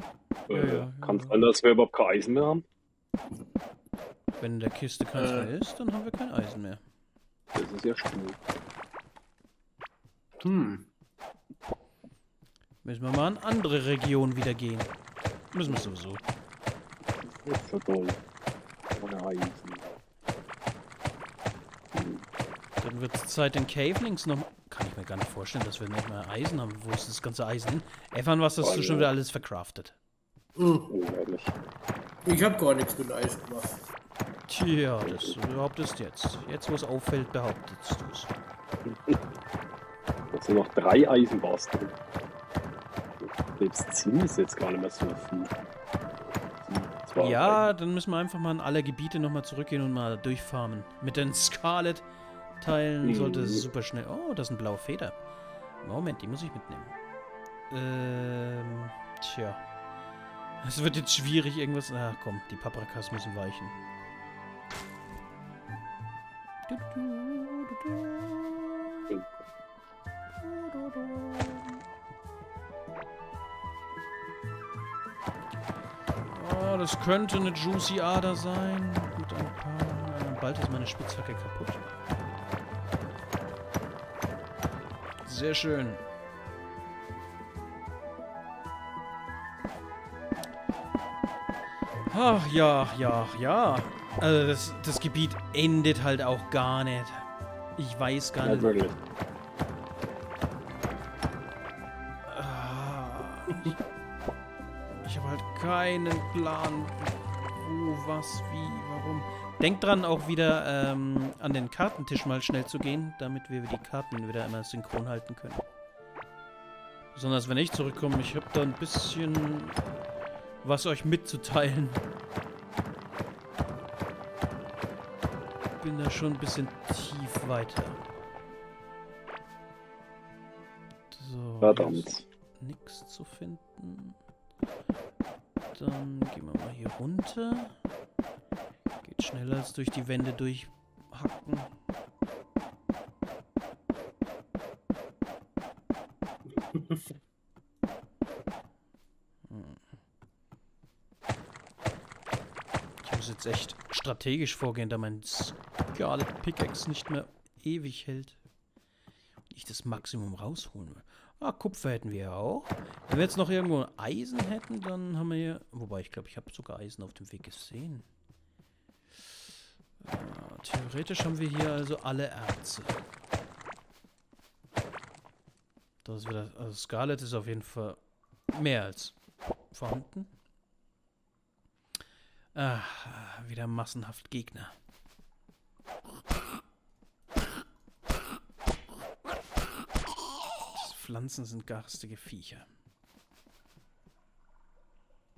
Äh, Ja, Kann es ja. sein, dass wir überhaupt kein Eisen mehr haben? Wenn in der Kiste keins Äh. mehr ist, dann haben wir kein Eisen mehr. Das ist ja schwierig. Hm. Müssen wir mal in andere Regionen wieder gehen. Müssen wir sowieso. Das ist so toll. Ohne Eisen. Dann wird es Zeit, den Cavelings noch. Kann ich mir gar nicht vorstellen, dass wir nicht mehr Eisen haben. Wo ist das ganze Eisen hin? Evan, was hast Oh, du schon wieder alles verkraftet? Hm. Unglaublich. Ich habe gar nichts mit Eis gemacht. Tja, das behauptest jetzt. Jetzt, wo es auffällt, behauptest du es. Da sind noch drei Eisenbars drin. Selbst ziehen ist jetzt gar nicht mehr so viel. Ja, dann müssen wir einfach mal in alle Gebiete nochmal zurückgehen und mal durchfarmen. Mit den Scarlet-Teilen Mhm. sollte super schnell. Oh, das ist eine blaue Feder. Moment, die muss ich mitnehmen. Ähm, tja. Es wird jetzt schwierig, irgendwas. Ach komm, die Paprikas müssen weichen. Du, du, du, du. Oh, das könnte eine Juicy Ader sein. Mit ein paar. Bald ist meine Spitzhacke kaputt. Sehr schön. Ach ja, ja, ja. Also das, das Gebiet endet halt auch gar nicht. Ich weiß gar nicht. Ah, ich ich habe halt keinen Plan, wo, was, wie, warum. Denkt dran, auch wieder ähm, an den Kartentisch mal schnell zu gehen, damit wir die Karten wieder immer synchron halten können. Besonders wenn ich zurückkomme, ich habe da ein bisschen was euch mitzuteilen. Bin da schon ein bisschen tief weiter. So. Verdammt. nichts zu finden. Dann gehen wir mal hier runter. Schneller als durch die Wände durchhacken. Ich muss jetzt echt strategisch vorgehen, da mein Scarlet Pickaxe nicht mehr ewig hält. Und ich das Maximum rausholen will. Ah, Kupfer hätten wir ja auch. Wenn wir jetzt noch irgendwo Eisen hätten, dann haben wir hier... Wobei, ich glaube, ich habe sogar Eisen auf dem Weg gesehen. Theoretisch haben wir hier also alle Erze. Das wieder, also Scarlet ist auf jeden Fall mehr als vorhanden. Ah, wieder massenhaft Gegner. Das Pflanzen sind garstige Viecher.